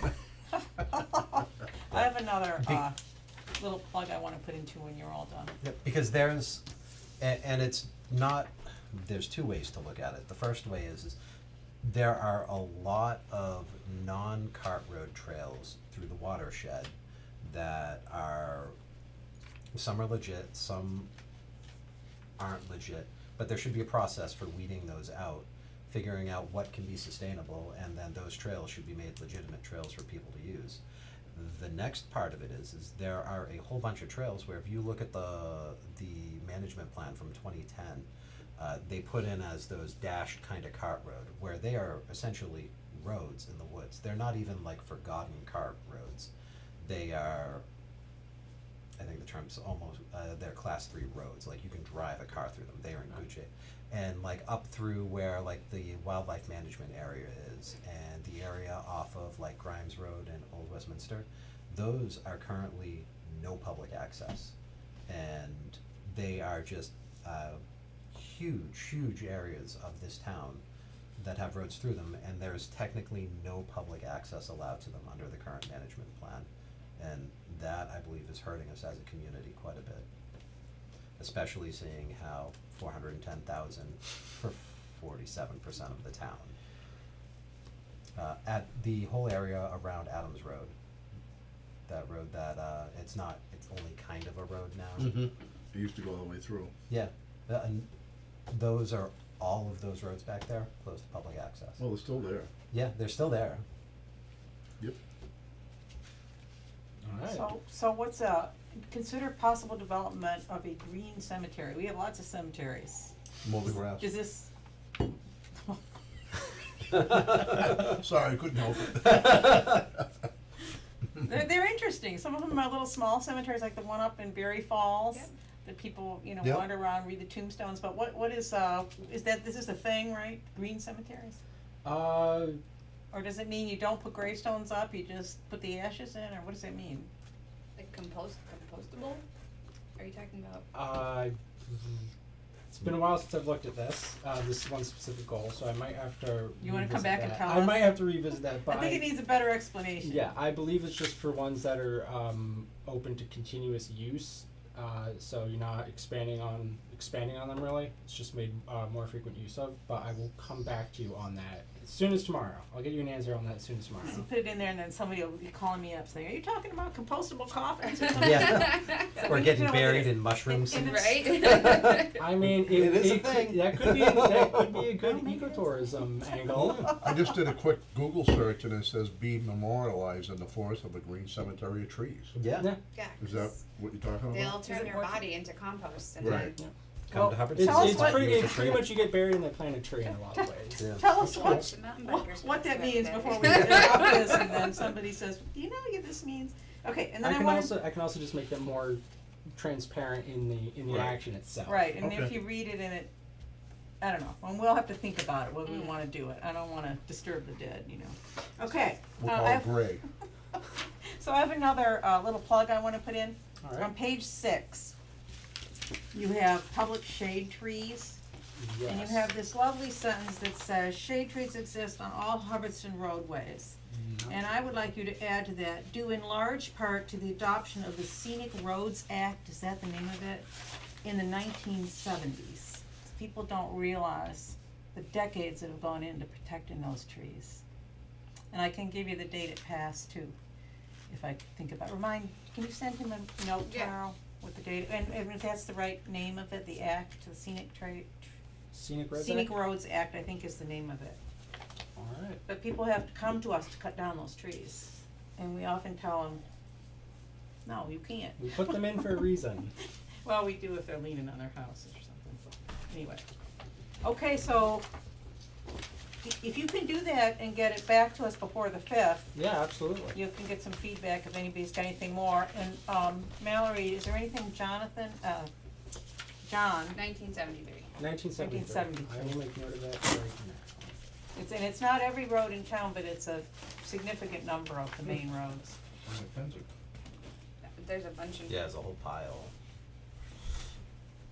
I have another, Be- uh, little plug I wanna put into when you're all done. Because there's, and, and it's not, there's two ways to look at it. The first way is, is there are a lot of non-cart road trails through the watershed that are, some are legit, some aren't legit, but there should be a process for weeding those out, figuring out what can be sustainable, and then those trails should be made legitimate trails for people to use. The next part of it is, is there are a whole bunch of trails where if you look at the, the management plan from twenty ten, uh, they put in as those dashed kind of cart road, where they are essentially roads in the woods. They're not even like forgotten cart roads. They are I think the term's almost, uh, they're class three roads, like you can drive a car through them, they are in good shape. And like up through where like the wildlife management area is and the area off of like Grimes Road and Old Westminster, those are currently no public access. And they are just, uh, huge, huge areas of this town that have roads through them and there's technically no public access allowed to them under the current management plan. And that, I believe, is hurting us as a community quite a bit. Especially seeing how four hundred and ten thousand for forty-seven percent of the town. Uh, at the whole area around Adams Road, that road that, uh, it's not, it's only kind of a road now. It used to go all the way through. Yeah, uh, and those are, all of those roads back there, closed to public access. Well, it's still there. Yeah, they're still there. Yep. Alright, So, so what's a, consider possible development of a green cemetery, we have lots of cemeteries, Molded grass. is this? Sorry, couldn't help They're, they're interesting, some of them are little small cemeteries, like the one up in Berry Falls, Yep. that people, you know, Yep. wander around, read the tombstones, but what, what is, uh, is that, this is a thing, right, green cemeteries? uh, Or does it mean you don't put gravestones up, you just put the ashes in, or what does it mean? Like compost, compostable? Are you talking about? I, it's been a while since I've looked at this, uh, this is one specific goal, so I might have to You wanna come revisit back and that. tell I us? might have to revisit that, but I think it needs a better explanation. Yeah, I believe it's just for ones that are um, open to continuous use. Uh, so you're not expanding on expanding on them really. It's just made uh, more frequent use of. But I will come back to you on that as soon as tomorrow. I'll get you an answer on that as soon as tomorrow. So put it in there and then somebody will be calling me up saying, are you talking about compostable coffins or something? Yeah. Or We getting know what it buried is. in mushroom And- and seeds. Right? I mean, it, It is a could- thing. That could be that could be a good Oh, maybe it's- ecotourism angle. I just did a quick Google search and it says be memorialized in the forest of a green cemetery of trees. Yeah, Yeah. Yeah. Is that what you're talking They'll about? Is it turn their working? body into compost and Right. then. come to Hubbard's. It's, Tell us it's what- pretty Use a it's pretty tree. much you get buried and they plant a tree in a lot of ways. Yeah. Tell us what, The mountain what, bikers what that back means then. before we get up this and then somebody says, do you know what this means? Okay, and I then I can wanted, also I can also just make them more transparent in the in the Right. action itself. right, and if Okay. you read it in it, I don't know, and we'll have to think about it, whether we Mm. wanna do it, I don't wanna disturb the dead, you know. Okay, uh, We'll I call it have, gray. so I have another, uh, little plug I wanna put in. All right. On page six, you have public shade trees, Yes. and you have this lovely sentence that says, shade trees exist on all Hubbardston roadways. And I would like you to add to that, due in large part to the adoption of the Scenic Roads Act, is that the name of it? In the nineteen seventies. People don't realize the decades that have gone into protecting those trees. And I can give you the date it passed too, if I think about, remind, can you send him a note Yeah. tomorrow with the date? And, and if that's the right name of it, the act, the Scenic Tra- Scenic Roads Scenic Roads Act, I think is the name of it. All right. But people have to come to us to cut down those trees, and we often tell them, no, you can't. We put them in for a reason. Well, we do if they're leaning on their houses or something, but anyway. Okay, so i- if you can do that and get it back to us before the fifth, Yeah, absolutely. you can get some feedback if anybody's got anything more. And, um, Mallory, is there anything Jonathan, uh, John, Nineteen seventy-three. 1973. 1973. I will make note of that right it's, and it's not every road in town, but it's a significant number of the main roads. There's a bunch of. Yeah, there's a whole pile.